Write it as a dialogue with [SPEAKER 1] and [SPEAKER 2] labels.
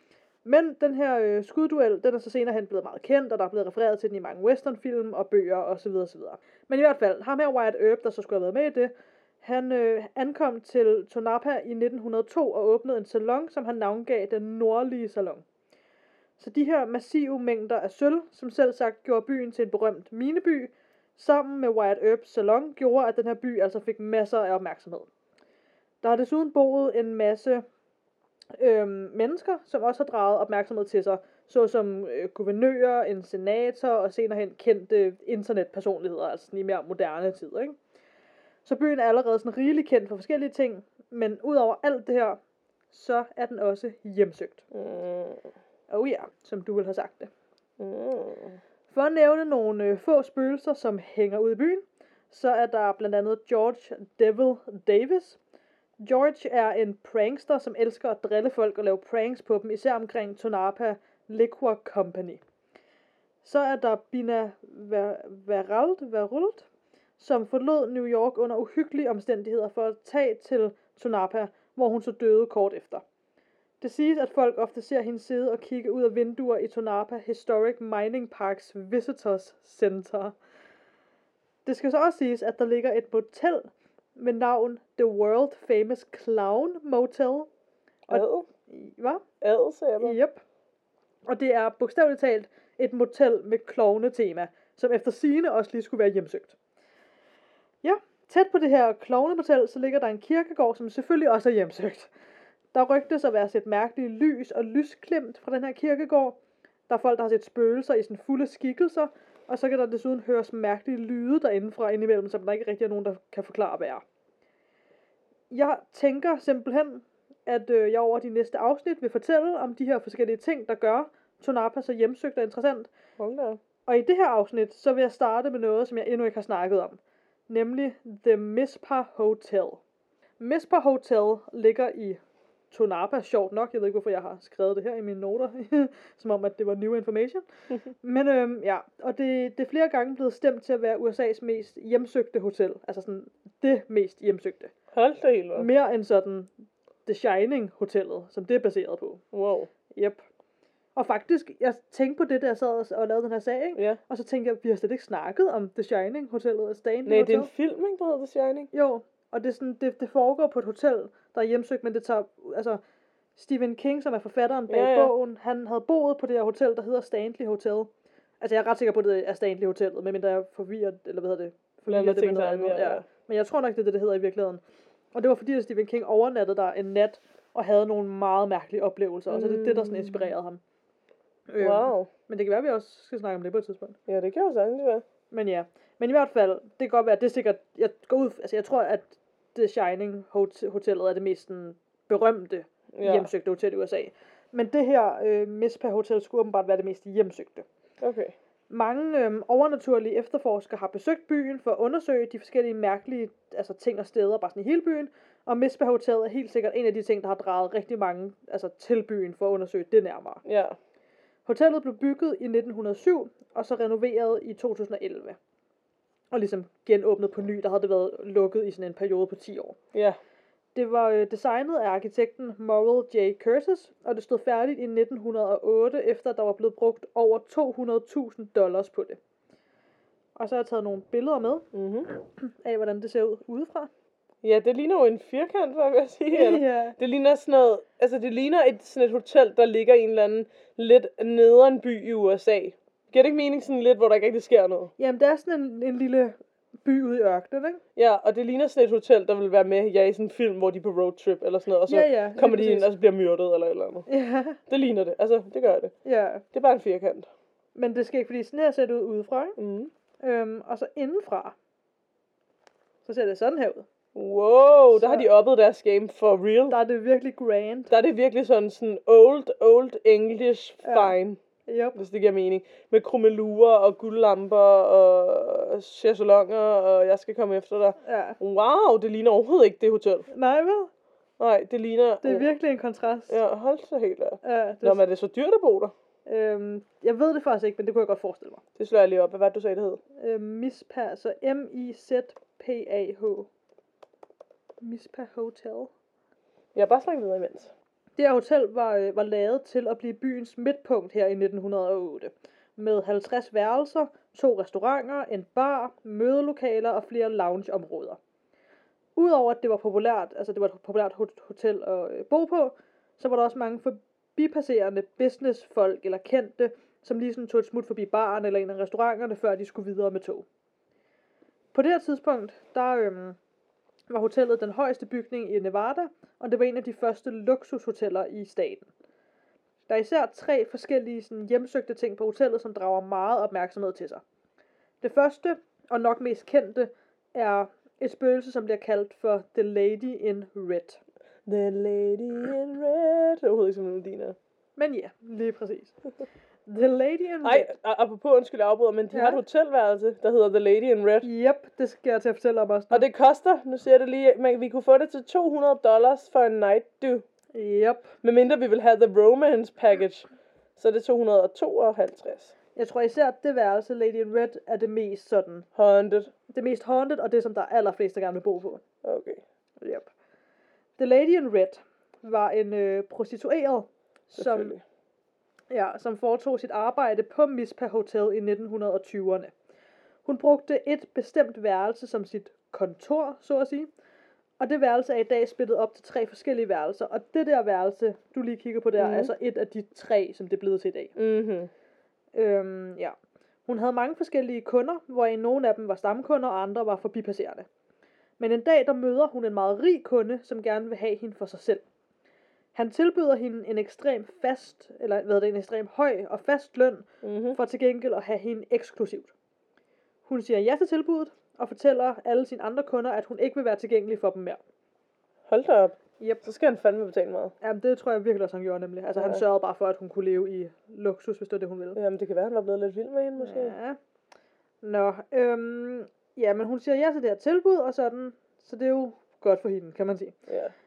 [SPEAKER 1] Men den her øh, skudduel, den er så senere hen blevet meget kendt, og der er blevet refereret til den i mange westernfilm og bøger osv. osv. Men i hvert fald, ham her Wyatt Earp, der så skulle have været med i det, han øh, ankom til Tonapa i 1902 og åbnede en salon, som han navngav den nordlige salon. Så de her massive mængder af sølv, som selv sagt gjorde byen til en berømt mineby, sammen med Wyatt Earps salon, gjorde, at den her by altså fik masser af opmærksomhed. Der har desuden boet en masse øhm, mennesker, som også har draget opmærksomhed til sig, såsom øh, guvernører, en senator og senere hen kendte internetpersonligheder, altså sådan i mere moderne tid. Ikke? Så byen er allerede sådan rigeligt kendt for forskellige ting, men udover alt det her, så er den også hjemsøgt.
[SPEAKER 2] Mm.
[SPEAKER 1] Oh ja, som du vil have sagt det.
[SPEAKER 2] Mm.
[SPEAKER 1] For at nævne nogle øh, få spøgelser, som hænger ud i byen, så er der blandt andet George Devil Davis. George er en prankster, som elsker at drille folk og lave pranks på dem, især omkring Tonapa Liquor Company. Så er der Bina Verald, Verult, som forlod New York under uhyggelige omstændigheder for at tage til Tonapa, hvor hun så døde kort efter. Det siges, at folk ofte ser hende sidde og kigge ud af vinduer i Tonapa Historic Mining Parks Visitors Center. Det skal så også siges, at der ligger et motel med navn The World Famous Clown Motel. Og,
[SPEAKER 2] Ad.
[SPEAKER 1] hvad?
[SPEAKER 2] Ad, sagde jeg.
[SPEAKER 1] Yep. Og det er bogstaveligt talt et motel med klovne-tema, som efter sigende også lige skulle være hjemsøgt. Ja, tæt på det her klovnemotel, så ligger der en kirkegård, som selvfølgelig også er hjemsøgt. Der rygtes at være set mærkelige lys og lysklimt fra den her kirkegård. Der er folk, der har set spøgelser i sådan fulde skikkelser, og så kan der desuden høres mærkelige lyde derindefra indimellem, som der ikke rigtig er nogen, der kan forklare, hvad er. Jeg tænker simpelthen, at øh, jeg over de næste afsnit vil fortælle om de her forskellige ting, der gør Tonapa så hjemsøgt og interessant.
[SPEAKER 2] Hold da.
[SPEAKER 1] Og i det her afsnit, så vil jeg starte med noget, som jeg endnu ikke har snakket om. Nemlig The Mispa Hotel. Mispa Hotel ligger i Tonapa, sjovt nok. Jeg ved ikke, hvorfor jeg har skrevet det her i mine noter, som om, at det var new information. Men øhm, ja, og det, det er flere gange blevet stemt til at være USA's mest hjemsøgte hotel. Altså sådan det mest hjemsøgte.
[SPEAKER 2] Hold da helt op.
[SPEAKER 1] Mere end sådan The Shining hotellet, som det er baseret på.
[SPEAKER 2] Wow.
[SPEAKER 1] Yep. Og faktisk, jeg tænkte på det, da jeg sad og- og lavede den her sag, ikke?
[SPEAKER 2] Ja.
[SPEAKER 1] Og så tænkte jeg, vi har slet ikke snakket om The Shining hotellet af Stanley
[SPEAKER 2] Nej, det
[SPEAKER 1] Hotel.
[SPEAKER 2] er en film, ikke, der hedder The Shining?
[SPEAKER 1] Jo, og det, er sådan, det, det foregår på et hotel, der er hjemsøgt, men det tager, altså, Stephen King, som er forfatteren bag
[SPEAKER 2] Ja,
[SPEAKER 1] ja, bogen, han havde boet på det her hotel, der hedder Stanley Hotel. Altså, jeg er ret sikker på, at det er Stanley Hotellet, medmindre jeg er forvirret, eller hvad hedder det?
[SPEAKER 2] Blander
[SPEAKER 1] Forvirret det med noget andet.
[SPEAKER 2] Ja,
[SPEAKER 1] ja. Men jeg tror nok, det er det, det hedder i virkeligheden. Og det var fordi, at Stephen King overnattede der en nat, og havde nogle meget mærkelige oplevelser, og så er det det, der sådan
[SPEAKER 2] Mm.
[SPEAKER 1] inspirerede ham. Øhm,
[SPEAKER 2] Wow.
[SPEAKER 1] Men det kan være, at vi også skal snakke om det på et tidspunkt.
[SPEAKER 2] Ja, det kan jo sagtens være.
[SPEAKER 1] Men ja, men i hvert fald, det kan godt være, at det er sikkert, jeg går ud, altså jeg tror, at The Shining Hot- Hotellet er det mest sådan, berømte
[SPEAKER 2] ja.
[SPEAKER 1] hjemsøgte hotel i USA. Men det her øh, Mispa Hotel skulle åbenbart være det mest hjemsøgte.
[SPEAKER 2] Okay.
[SPEAKER 1] Mange øhm, overnaturlige efterforskere har besøgt byen for at undersøge de forskellige mærkelige altså, ting og steder, bare sådan i hele byen. Og Mispa Hotel er helt sikkert en af de ting, der har draget rigtig mange altså, til byen for at undersøge det nærmere.
[SPEAKER 2] Ja.
[SPEAKER 1] Hotellet blev bygget i 1907, og så renoveret i 2011. Og ligesom genåbnet på ny, der havde det været lukket i sådan en periode på 10 år.
[SPEAKER 2] Ja.
[SPEAKER 1] Det var øh, designet af arkitekten Morrell J. Curtis, og det stod færdigt i 1908, efter der var blevet brugt over 200.000 dollars på det. Og så har jeg taget nogle billeder med
[SPEAKER 2] Mm-hmm.
[SPEAKER 1] af, hvordan det ser ud udefra.
[SPEAKER 2] Ja, det ligner jo en firkant, hvad vil jeg sige. Eller?
[SPEAKER 1] ja.
[SPEAKER 2] Det ligner sådan noget, altså det ligner et, sådan et hotel, der ligger i en eller anden lidt nederen by i USA. Giver det ikke mening sådan lidt, hvor der ikke rigtig sker noget?
[SPEAKER 1] Jamen, det er sådan en, en lille by ude i ørkenen, ikke?
[SPEAKER 2] Ja, og det ligner sådan et hotel, der vil være med ja, i sådan en film, hvor de er på roadtrip eller sådan noget, og så
[SPEAKER 1] Ja, ja,
[SPEAKER 2] kommer de ind og så bliver myrdet eller et eller andet.
[SPEAKER 1] Ja,
[SPEAKER 2] Det ligner det, altså det gør det.
[SPEAKER 1] ja.
[SPEAKER 2] Det er bare en firkant.
[SPEAKER 1] Men det skal ikke, fordi sådan her ser det ud udefra, ikke?
[SPEAKER 2] Mm.
[SPEAKER 1] Øhm, og så indenfra, så ser det sådan her ud.
[SPEAKER 2] Wow, der
[SPEAKER 1] Så-
[SPEAKER 2] har de oppet deres game for real.
[SPEAKER 1] Der er det virkelig grand.
[SPEAKER 2] Der er det virkelig sådan, sådan old, old English
[SPEAKER 1] Ja.
[SPEAKER 2] fine,
[SPEAKER 1] Yep.
[SPEAKER 2] hvis det giver mening. Med krummelurer og guldlamper og chaiselonger, og jeg skal komme efter dig.
[SPEAKER 1] Ja.
[SPEAKER 2] Wow, det ligner overhovedet ikke det hotel.
[SPEAKER 1] Nej, vel?
[SPEAKER 2] Nej, det ligner...
[SPEAKER 1] Det er virkelig en kontrast.
[SPEAKER 2] Ja, hold så helt af.
[SPEAKER 1] Ja, det,
[SPEAKER 2] Nå, men er det så dyrt at bo der?
[SPEAKER 1] øhm, jeg ved det faktisk ikke, men det kunne jeg godt forestille mig.
[SPEAKER 2] Det slår jeg lige op. Hvad var det, du sagde, det hed?
[SPEAKER 1] Øhm, Mispa, så M-I-Z-P-A-H. Mispa Hotel.
[SPEAKER 2] Jeg har bare snakket videre imens.
[SPEAKER 1] Det her hotel var, øh, var lavet til at blive byens midtpunkt her i 1908. Med 50 værelser, to restauranter, en bar, mødelokaler og flere loungeområder. Udover at det var populært, altså det var et populært hotel at øh, bo på, så var der også mange forbipasserende businessfolk eller kendte, som lige sådan tog et smut forbi baren eller en af restauranterne, før de skulle videre med tog. På det her tidspunkt, der øhm, var hotellet den højeste bygning i Nevada, og det var en af de første luksushoteller i staten. Der er især tre forskellige sådan, hjemsøgte ting på hotellet, som drager meget opmærksomhed til sig. Det første, og nok mest kendte, er et spøgelse, som bliver kaldt for The Lady in Red.
[SPEAKER 2] The Lady in Red. Det er overhovedet ikke som melodien er.
[SPEAKER 1] Men ja, lige præcis. The Lady in
[SPEAKER 2] Ej,
[SPEAKER 1] Red.
[SPEAKER 2] a- apropos undskyld, jeg afbryder, men de
[SPEAKER 1] Ja.
[SPEAKER 2] har et hotelværelse, der hedder The Lady in Red.
[SPEAKER 1] Yep, det skal jeg til at fortælle om også. nu.
[SPEAKER 2] Og det koster, nu siger jeg det lige, men vi kunne få det til 200 dollars for en night, du.
[SPEAKER 1] Yep.
[SPEAKER 2] Medmindre vi vil have The Romance Package, så er det 252.
[SPEAKER 1] Jeg tror især, at det værelse, Lady in Red, er det mest sådan,
[SPEAKER 2] Haunted.
[SPEAKER 1] det mest haunted, og det, som der er allerflest, der gerne vil bo på.
[SPEAKER 2] Okay.
[SPEAKER 1] Yep. The Lady in Red var en øh, prostitueret, som. Ja, som foretog sit arbejde på Mispa Hotel i 1920'erne. Hun brugte et bestemt værelse som sit kontor, så at sige. Og det værelse er i dag splittet op til tre forskellige værelser. Og det der værelse, du lige kigger på der,
[SPEAKER 2] Mhm.
[SPEAKER 1] er altså et af de tre, som det er blevet til i dag.
[SPEAKER 2] Mhm.
[SPEAKER 1] Øhm, ja. Hun havde mange forskellige kunder, hvor nogle af dem var stamkunder, og andre var forbipasserende. Men en dag, der møder hun en meget rig kunde, som gerne vil have hende for sig selv. Han tilbyder hende en ekstrem fast, eller hvad det, en ekstrem høj og fast løn,
[SPEAKER 2] Mhm.
[SPEAKER 1] for til gengæld at have hende eksklusivt. Hun siger ja til tilbuddet, og fortæller alle sine andre kunder, at hun ikke vil være tilgængelig for dem mere.
[SPEAKER 2] Hold da op.
[SPEAKER 1] Yep.
[SPEAKER 2] Så skal han fandme betale meget.
[SPEAKER 1] Jamen, det tror jeg virkelig også, han gjorde nemlig. Altså, han
[SPEAKER 2] Ja.
[SPEAKER 1] sørgede bare for, at hun kunne leve i luksus, hvis det var det, hun ville.
[SPEAKER 2] Jamen, det kan være, han var blevet lidt vild med hende, måske.
[SPEAKER 1] Ja. Nå, øhm, ja, men hun siger ja til det her tilbud, og sådan, så det er jo godt for hende, kan man sige.
[SPEAKER 2] Ja.